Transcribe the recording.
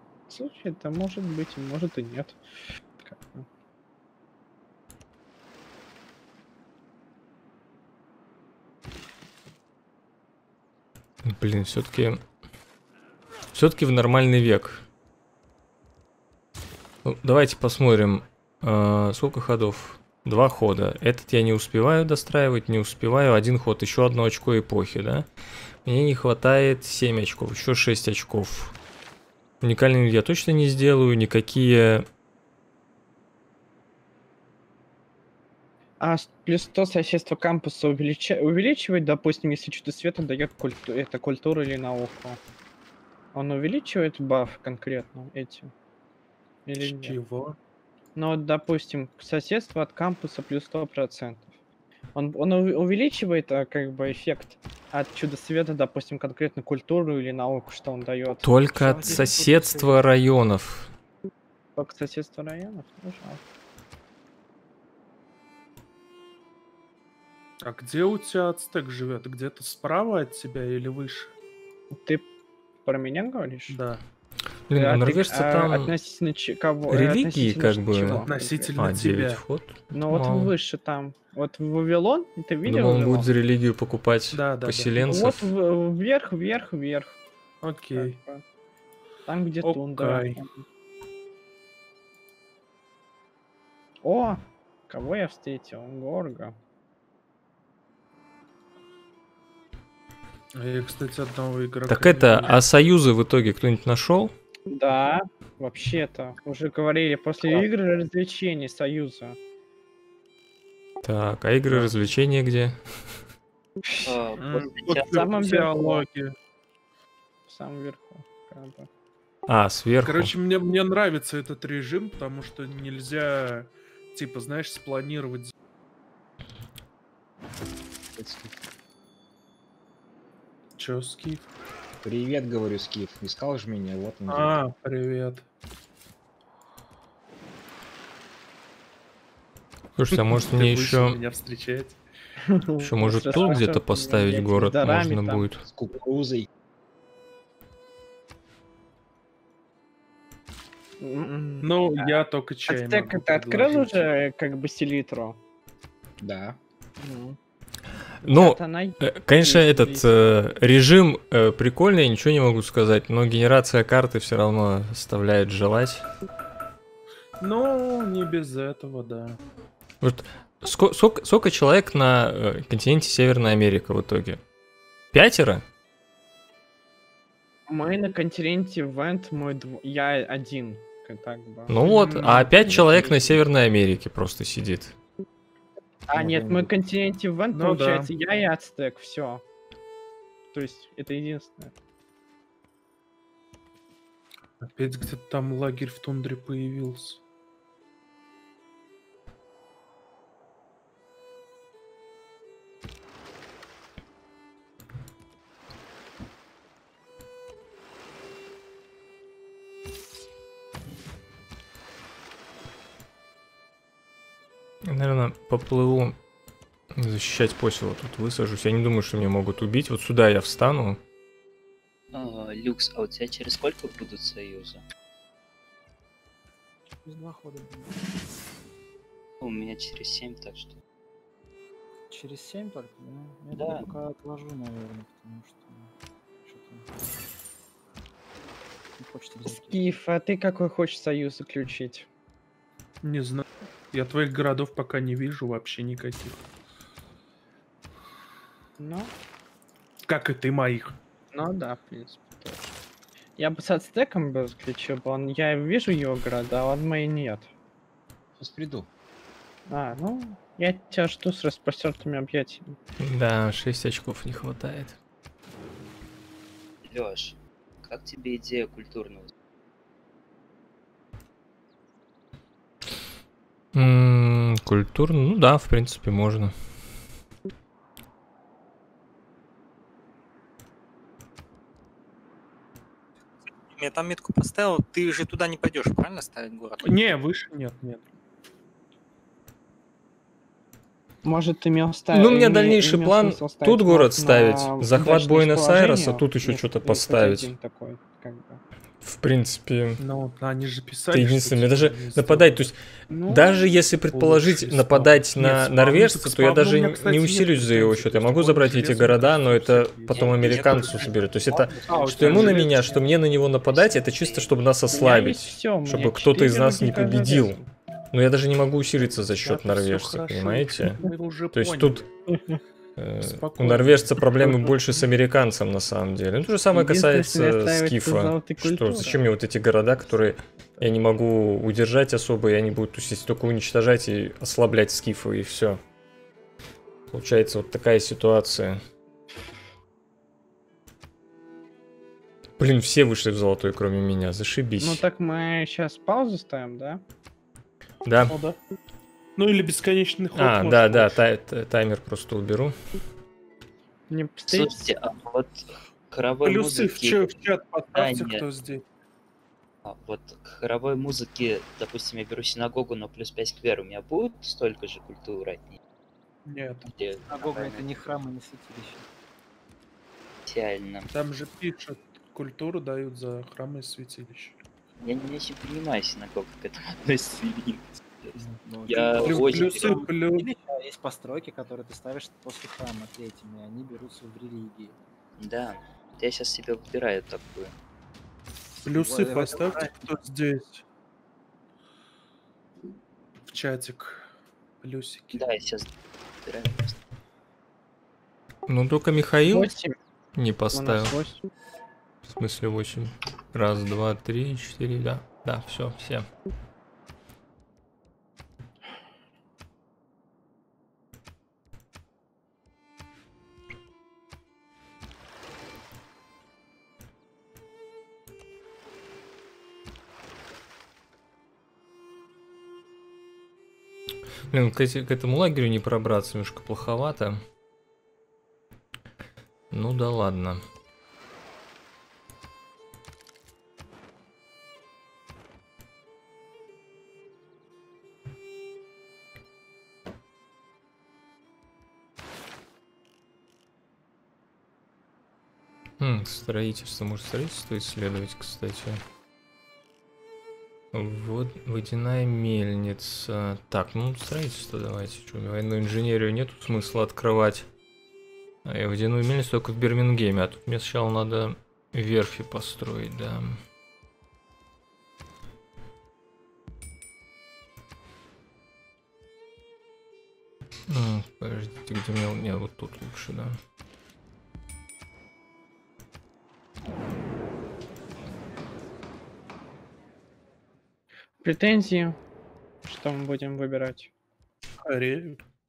Слушай, это может быть, и может и нет. Блин, все-таки... Все-таки в нормальный век. Ну, давайте посмотрим, э, сколько ходов. Два хода. Этот я не успеваю достраивать, не успеваю. Один ход, еще одно очко эпохи, да? Мне не хватает 7 очков, еще 6 очков. Уникальный я точно не сделаю, никакие... А плюс то соседство кампуса увелича- увеличивает, допустим, если чудо света дает культу- это культуру или науку. Он увеличивает баф конкретно эти? Или нет? Чего? Ну, вот, допустим, соседство от кампуса плюс 100%. Он, он ув- увеличивает а, как бы эффект от чудо света, допустим, конкретно культуру или науку, что он дает. Только Всё, от соседства районов. Только соседство районов? Ну, жалко. А где у тебя ацтек живет? Где-то справа от тебя или выше? Ты про меня говоришь? Да. Блин, А у ты- норвежца а там относительно че- кого? э, религии относительно как ч- бы... чего? Относительно А, тебя. 9 вход? Ну вот выше там. Вот в Вавилон, ты видел Думал, он будет за религию покупать Да, да, да. поселенцев. Вот в- вверх, вверх, вверх. Окей. бы. Там, где тундра. Окей. О, кого я встретил? Горга. Я, кстати, одного игрока Так это, а союзы в итоге кто-нибудь нашел? Да, вообще-то. Уже говорили, после игр и развлечений Союза. Так, а игры развлечения где? А, в самом теология. В самом верху. А, сверху. Короче, мне, мне нравится этот режим, потому что нельзя, типа, знаешь, спланировать. Чё, Скиф? Привет, говорю, Скиф. Искал же меня, вот он. А, привет. Слушайте, а может мне еще... меня встречать? Еще может тут где-то поставить город можно будет. С кукурузой. М-м. Ну, я только чай Ацтек, могу ты открыл уже как бы селитру? Да. М. Ну, э, конечно, Есть, этот есть. э, режим э, прикольный, ничего не могу сказать, но генерация карты все равно оставляет желать. Ну, не без этого, да. Ско- Сколько, сколько человек на э, континенте Северная Америка в итоге? Пятеро? Мы на континенте Вент, мой дв- я один. Так бы. Ну вот, а пять ну, человек на. Северной Америке просто сидит. А, Ну, нет, да. мы континенте Вент, Ну да. получается, я и Ацтек, все. То есть, это единственное. Опять где-то там лагерь в тундре появился. Наверное, поплыву защищать посел. Тут высажусь. Я не думаю, что меня могут убить. Вот сюда я встану. А, Люкс, а у тебя через сколько будут союзы? Через два хода. У меня через 7, так что... Через 7 только, да? Я Да. пока отложу, наверное, потому что взять. Скиф, а ты какой хочешь союз заключить? Не знаю. Я твоих городов пока не вижу вообще никаких. Ну, Как и ты моих. ну да, в принципе, тоже. Я бы с ацтеком бы заключил он, я вижу его города, а он мои нет. Сейчас приду. А, ну, я тебя жду с распростертыми объятиями. Да, 6 очков не хватает. Лёш, как тебе идея культурного? М, Культурно, ну да, в принципе, можно. Я там метку поставил, ты же туда не пойдешь, правильно ставить город? Не, выше нет, нет. Может, ты имел ставить... Ну, у меня дальнейший план тут город ставить, захват Буэнос-Айреса, тут еще что-то поставить. Такой, как бы. В принципе, Ну, они же писали. ты мне типа даже нападать, то есть Ну, Даже если предположить нападать на Нет, спаун, норвежца, так то я даже меня, не кстати, нет усилюсь за его счет. Я потому могу забрать эти города, но это потом Нет, американцу нет, соберет. То есть это А, что ему на меня, что мне на него нападать, это чисто чтобы нас ослабить. чтобы кто-то из нас не победил. Но я даже не могу усилиться за счет хорошо, понимаете? То есть тут э, у Спокойно. норвежца проблемы больше с американцем на самом деле. Ну, то же самое касается Скифа. Что, зачем мне вот эти города, которые я не могу удержать особо, и они будут если только уничтожать и ослаблять Скифа, и все. Получается вот такая ситуация. Блин, все вышли в золотой, кроме меня, зашибись. Ну так мы сейчас паузу ставим, да? Да. Ну, да. Ну или бесконечный ход. А, да, быть. да, тай- тай- таймер просто уберу. Не? Слушайте, а вот хоровой Плюсы в, музыки... чат, в чат поставьте, кто здесь. а, Вот к хоровой музыке, допустим, я беру синагогу, но плюс 5 к веру, у меня будет столько же культуры от них? Нет, Или Синагога это не храм и не святилище. идеально? там же пишут, культуру дают за храмы и святилища. Я не очень понимаю синагогу к этому относится или нет. Ну, Я ты- Плю- очень плюсы, плюс... Святилища есть постройки, которые ты ставишь после храма третьими, они берутся в религии. Да, я сейчас себе выбираю такую. Плюсы Ой, поставьте, кто здесь. В чатик. Плюсики. Да, я сейчас выбираю. Ну, только Михаил Восемь. не У поставил. нас восемь. В смысле 8. Раз, два, три, четыре, да. Да, все, все. Блин, к, эти- к этому лагерю не пробраться немножко плоховато. Ну да ладно. Хм, строительство. Может строительство исследовать, кстати. Вот водяная мельница. Так, ну строительство давайте. Что, военную инженерию нету смысла открывать. А я водяную мельницу только в Бирмингеме. А тут мне сначала надо верфи построить, да. М, Подождите, где мне... Не, вот тут лучше, да. Претензии. Что мы будем выбирать? Корею.